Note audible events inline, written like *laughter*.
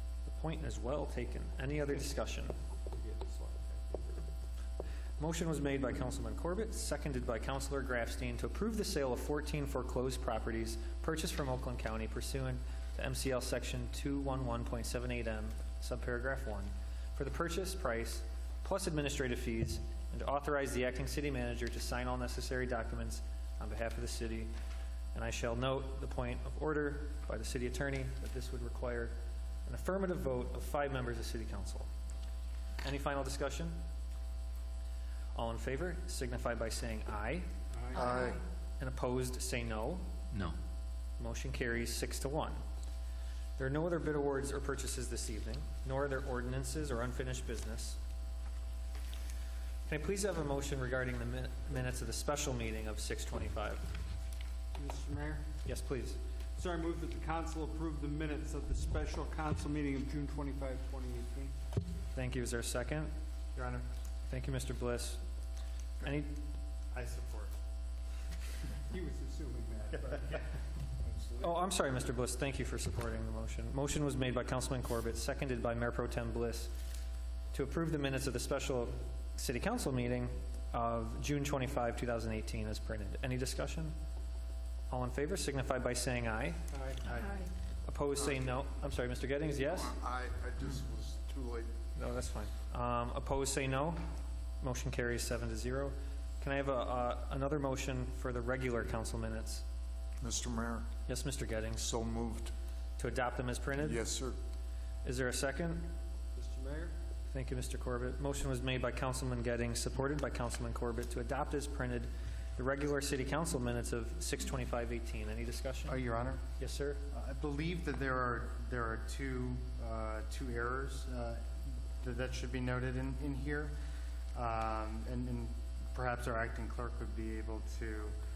The point is well taken. Any other discussion? Motion was made by Councilman Corbett, seconded by Councilor Grafstein to approve the sale of 14 foreclosed properties purchased from Oakland County pursuant to MCL Section 211.78M, subparagraph 1, for the purchase price plus administrative fees, and to authorize the acting city manager to sign all necessary documents on behalf of the city. And I shall note the point of order by the city attorney that this would require an affirmative vote of five members of city council. Any final discussion? All in favor signify by saying aye, Aye. and opposed, say no. No. Motion carries six to one. There are no other bid awards or purchases this evening, nor are there ordinances or unfinished business. Can I please have a motion regarding the min- minutes of the special meeting of 6:25? Mr. Mayor? Yes, please. Sir, I move that the council approve the minutes of the special council meeting of June 25, 2018. Thank you. Is there a second? Your Honor, Thank you, Mr. Bliss. Any, I support. *laughs* He was assuming that. but- *laughs* Oh, I'm sorry, Mr. Bliss, thank you for supporting the motion. Motion was made by Councilman Corbett, seconded by Mayor Pro Tem Bliss, to approve the minutes of the special city council meeting of June 25, 2018, as printed. Any discussion? All in favor signify by saying aye. Aye. Opposed, say no. I'm sorry, Mr. Gettings, yes? I, I just was too late. No, that's fine. Um, Opposed, say no. Motion carries seven to zero. Can I have a, uh, another motion for the regular council minutes? Mr. Mayor, Yes, Mr. Gettings, so moved. to adopt them as printed? Yes, sir. Is there a second? Mr. Mayor? Thank you, Mr. Corbett. Motion was made by Councilman Gettings, supported by Councilman Corbett, to adopt as printed the regular city council minutes of 6:25:18. Any discussion? Uh, Your Honor, Yes, sir? I believe that there are, there are two, uh, two errors uh, that that should be noted in, in here. Um, And and perhaps our acting clerk would be able to,